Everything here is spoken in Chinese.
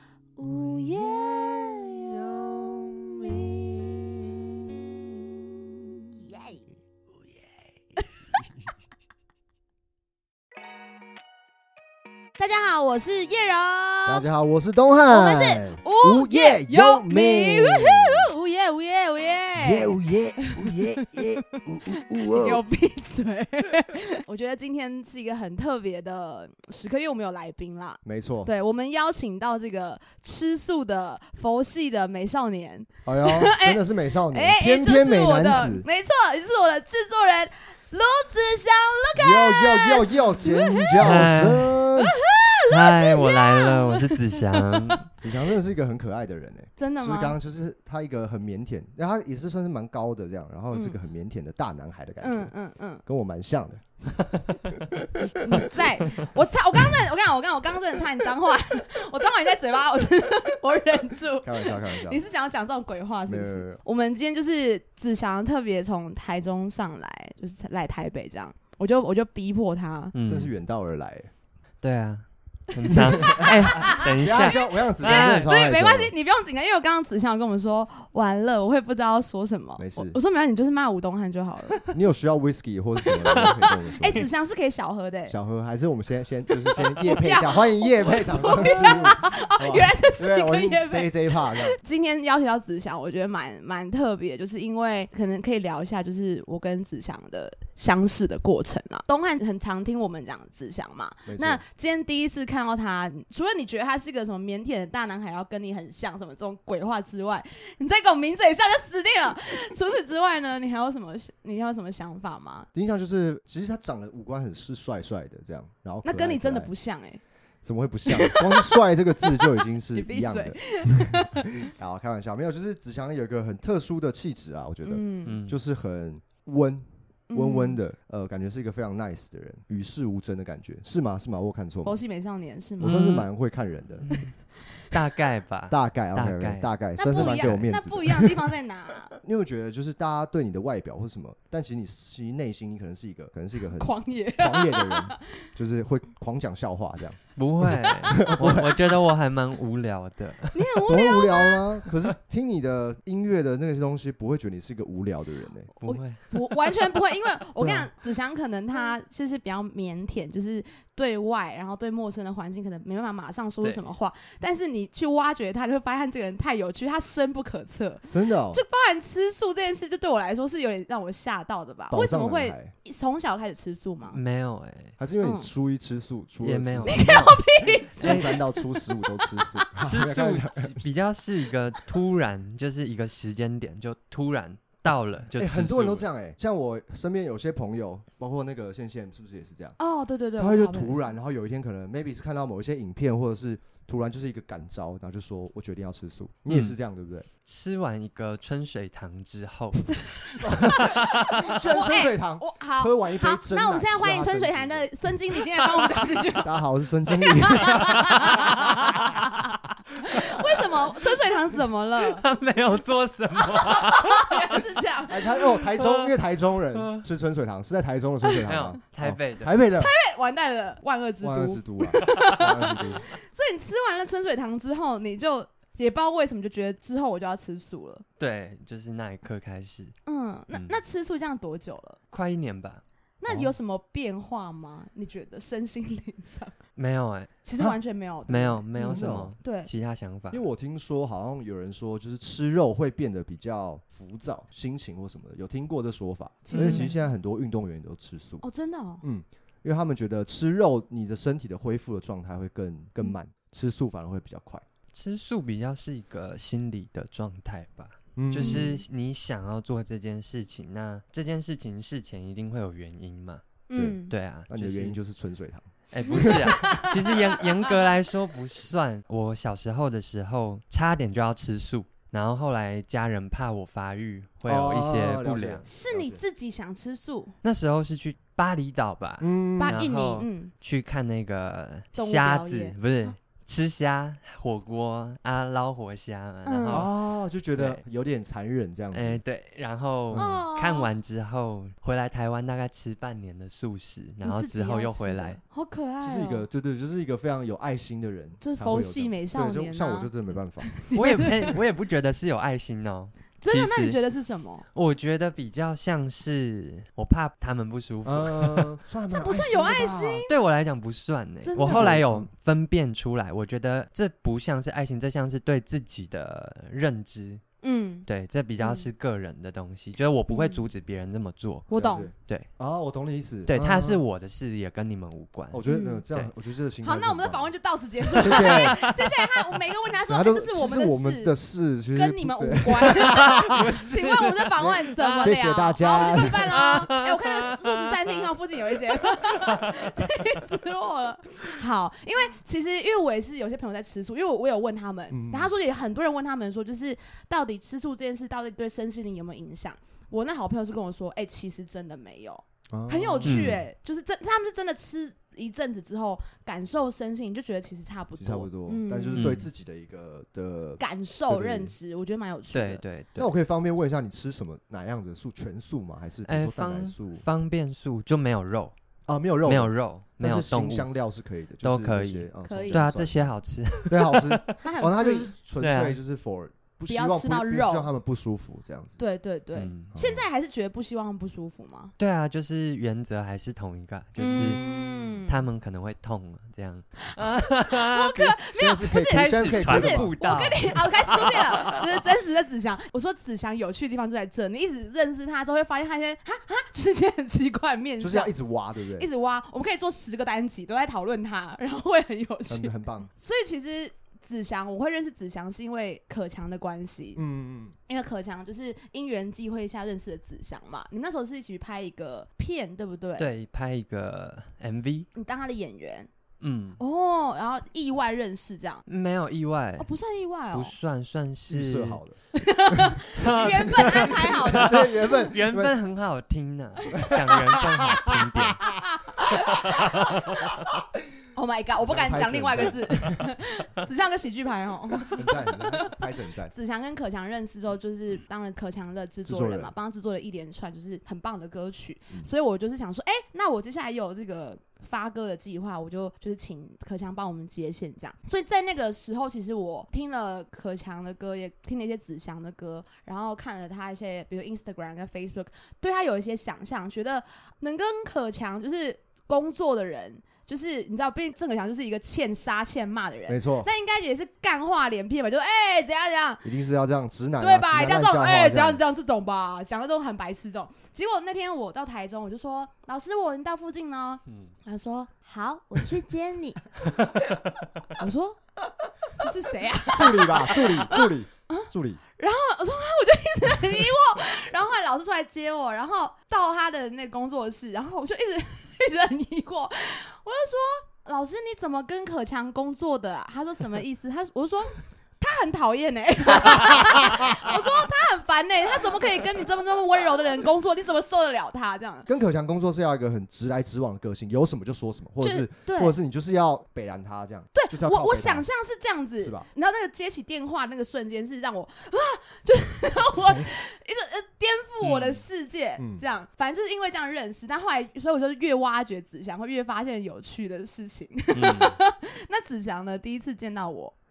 无业游民。耶！大家好，我是叶柔，大家好，我是东汉，我们是无无业游民。无业无业无耶业， 呜耶呜耶耶呜呜呜你给我哦！闭嘴！我觉得今天是一个很特别的时刻，因为我们有来宾啦。没错，对，我们邀请到这个吃素的佛系的美少年，哎呦，真的是美少年 哎，、哎翩就翩是美我的男子，。没错，就是我的制作人卢子祥。要要要要尖叫 声！ 啊嗨，我来了，我是子祥。子强真的是一个很可爱的人哎。真的就是吗？刚刚就是他一个很腼腆，然后他也是算是蛮高的这样，然后是个嗯很腼腆的大男孩的感觉，嗯嗯嗯，跟我蛮像的。你在，我差，我刚刚真的，我跟你讲，我刚刚我刚刚真的差点脏话， 我脏话也在嘴巴，我 真的我忍住。开玩笑，开玩笑你。是想要讲这种鬼话是没不有是？没有没有，我们今天就是子祥特别从台中上来，就是来台北这样，我就我就逼迫他，嗯真是远道而来。对啊，很长。 哎，等一不要害下， 羞，我想子哎强不是没关系，，你不用紧张，因为我刚刚子祥有跟我们说，完了我会不知道说什么，没事我我说没关系，你就是骂吴东汉 就好了。你有需要 whisky 或者什么的，可以跟我哎、说。子祥是可以小喝的、 欸，小何，还是我们先先就是先夜配一我不下，欢迎夜配厂 商之路。哇原来这是一啊对，我个已经夜 J 配。 J 怕这样。今天邀请到子祥，我觉得蛮蛮特别，就是因为可能可以聊一下，就是我跟子祥的相识的过程啦。东汉很常听我们讲子祥嘛，没错那今天第一次看到他，除了你觉得他是个什么腼腆的大男孩，要跟你很像什么这种鬼话之外，你再给我抿嘴一笑就死定了。除此之外呢，你还有什么？你还有什么想法吗？印象就是，其实他长得五官很是帅帅的这样，然后那可跟爱你可真的爱不像哎、怎么会不像？光是“帅”这个字就已经是 你闭一样的嘴。 好，开玩笑，没有，就是子强有一个很特殊的气质啊，我觉得、嗯，嗯，就是很温温温的。的，呃，感觉是一个非常 nice 的人，与世无争的感觉，是吗？是吗？我有看错佛吗？系美少年是我吗？嗯算是蛮会看人的，大概吧。大概大 OK，概大概，那算是不蛮一给我样，面那子不的。一样的地方在哪、 你有没有觉得，就是大家对你的外表或什么，但其实你其实内心你可能是一个，可能是一个很狂野，狂野的人，就是会狂讲笑话这样。不 会，我我觉得我还蛮无聊的。你 很怎么无聊。啊会无聊吗？可是听你的音乐的那些东西，不会觉得你是一个无聊的人欸呢、不会， 我完全不会，因为我跟对你啊讲，子祥可能他就是比较腼腆，就是对外，然后对陌生的环境可能没办法马上说出对什么话，但是你去挖掘他，你会发现这个人太有趣，他深不可测。真的、哦，就包含吃素这件事，就对我来说是有点让我吓到的吧？宝为什藏么男会孩嗯从小开始吃素吗？没有哎，还是因为你嗯初一吃素，初也二没有。吃素初三到初十五都吃 素，吃没有开玩 笑素比较是一个突然，就是一个时间点，就突然到了，就哎、吃很多人素都这样哎、像我身边有些朋友，包括那个线线，是不是也是这样？哦，对对对，他我会就好像突然，是然后有一天可能 maybe 是看到某一些影片，或者是突然就是一个感召，然后就说我决定要吃素。你也嗯是这样，对不对？吃完一个春水堂之后， 居然春水堂啊我好喝完一杯好，真奶，那我们现在欢迎吃它春水珍堂珠的孙经理进来帮我们讲几句。大家好，我是孙经理。 为什么春水堂怎么了？他没有做什么，原来是这样。哎，台哦，台中，因为台中人嗯吃春水堂是在台中的春水没 堂有吗？台北哦的台北的哎完蛋了，万恶之都。万恶之都啊，万恶之都。 所以你吃完了春水堂之后，你就也不知道为什么就觉得之后我就要吃素了。对，就是那一刻开始，嗯，那嗯那吃素这样多久了？快一年吧。那哦有什么变化吗？你觉得身心灵 上？没有哎，其实啊完全没有，没有，没有真什的么哦对，其他想法因为。我听说好像有人说，就是吃肉会变得比较浮躁，心情或什么的，有听过这说法。其而实且其实没现在很多运动员都吃素，哦，真的哦，嗯，因为他们觉得吃肉，你的身体的恢复的状态会更更嗯慢，吃素反而会比较快。吃素比较是一个心理的状态吧，嗯就是你想要做这件事情，那这件事情事前一定会有原因嘛？嗯，，对啊，那你的原因就就是春水堂。是哎、不是啊，其实严严格来说不算。我小时候的时候差点就要吃素，然后后来家人怕我发育会有一些哦不了解良，是你自己想吃素，那时候是去巴厘岛吧，嗯把然印尼后嗯去看那个动物瞎表子演，不是啊吃虾火锅啊，捞活虾嘛，嗯然后。哦，就觉得对有点残忍这样子。哎、对，然后、嗯看完之后回来台湾，大概吃半年的素食，然后你自己之后要又吃回的 来，，好可爱、就哦。是一个，对对，就是一个非常有爱心的人才会有这就样，是佛系美少对就年像我啊就真的没办法，我也不我也不觉得是有爱心哦，真的其？那你实觉得是什么？我觉得比较像是我怕他们不舒服，呃嗯，算这不算有爱心的吧？对我来讲不算呢、真的我后来有分辨出来，我觉得这不像是爱情，这像是对自己的认知，啊嗯，对，这比较是个人的东西，就是我不会阻止别人这么做，我了懂解。对啊，我懂你意思。对，嗯它是，我的事，也跟你们无关嗯。我觉得嗯呃这样对，我觉得这个心态好，是那我们的很棒访问就到此结束。 谢谢。接下来他我每个问他说，然后哎都这是我其实我们的的事，事，其实跟你们不无对 关。请问我们的访问怎么聊？谢谢大家好我们去吃饭啦！哎，我看到素食餐厅啊，附近有一间， 气死我了。好，因为其实因为我也是有些朋友在吃素，因为我我有问他们，嗯然后他说也很多人问他们说，就是到底吃素这件事到底对身心灵有没有影响？我那好朋友就跟我说，哎，其实真的没有。哦很有趣嗯哎、就是真他们是真的吃一阵子之后，感受身心，你就觉得其实差不其多，嗯实差不多，但就是嗯对自己的一个的。感受对对对认知，我觉得蛮有趣的。对对对那我，可以方便问一下，你吃什么哪样子的素？全素吗？还是比哎如说蛋白方素方便素就没有肉，啊？没有肉，没有，肉，没但有是动新物，香料是可以的，都就是可那以些啊可以葱对啊，蒜这些好吃。对好 吃。哦，他很那就 free 是纯对啊粹就是 for 不希要望吃不到不希肉望他们不舒服这样子。对对对。嗯， 现在还是觉得不希望不舒服 吗？对啊，就是原则还是同一个，就是嗯他们可能会痛了这样。没有，不是开嗯现在是可始以传推的吧步道，好，哦开始出现了，这是真实的子祥。我说子祥有趣的地方就在这，你一直认识他之后，会发现他现在哈哈，就是一些很奇怪的面就是要相一，直挖，对不一对？直挖。我们可以做十个单集都在讨论他，然后会很有趣很。很 棒，所以其实子祥，我会认识子祥是因为可强的关系，嗯嗯因为可强就是因缘际会下认识的子祥嘛。你们那时候是一起去拍一个片，对不对？，对，拍一个 MV，你当他的演员嗯，哦，然后意外认识这样，没有意外哦，，不算意外不哦，算算嗯，预是设好的， 缘分安排 好的。对缘分缘分很好听呢，讲缘分好听 点， Oh my god，我不敢讲另外一个字， 子祥跟喜剧牌哦。很赞，很赞拍整 赞。子祥跟可强认识之后，就是当然可强的制作人嘛，帮他制作了一连串就是很棒的歌曲，嗯所以我就是想说，哎、那我接下来也有这个发歌的计划，我就就是请可强帮我们接线这样。所以在那个时候，其实我听了可强的歌，也听了一些子祥的歌，然后看了他一些比如 Instagram 跟 Facebook，对他有一些想象，觉得能跟可强就是工作的人，就是你知道，毕竟郑可强就是一个欠杀欠骂的人，没错，那应该也是干话连篇吧？就哎、怎样怎样，一定是要这样，直男啊对吧？一直定男烂要这种笑话哎、这怎样样怎样这种吧，讲的这种很白痴这种。结果那天我到台中，我就说老师，我能到附近呢。嗯，他说好，我去接你。我说这是谁啊？ 助理吧，助理，助理，助理，很疑惑。然后后来老师出来接我，然后到他的那个工作室，然后我就一直 一直很疑惑，我就说老师你怎么跟可强工作的、啊？他说什么意思？他我就说。他很讨厌哎， 我说他很烦呢、欸他怎么可以跟你这么这么温柔的人工作？你怎么受得了他这样？跟可强工作是要一个很直来直往的个性，有什么就说什么，或就者是对或者是你就是要北拦他这样，就是要对，我靠我北他想象是这样子，是吧你知道那个接起电话那个瞬间是让我 我谁一直呃颠覆我的世界，嗯嗯这样，反正就是因为这样认识，但后来，所以我就越挖掘子祥，会越发现有趣的事情。 嗯那子祥呢，第一次见到我，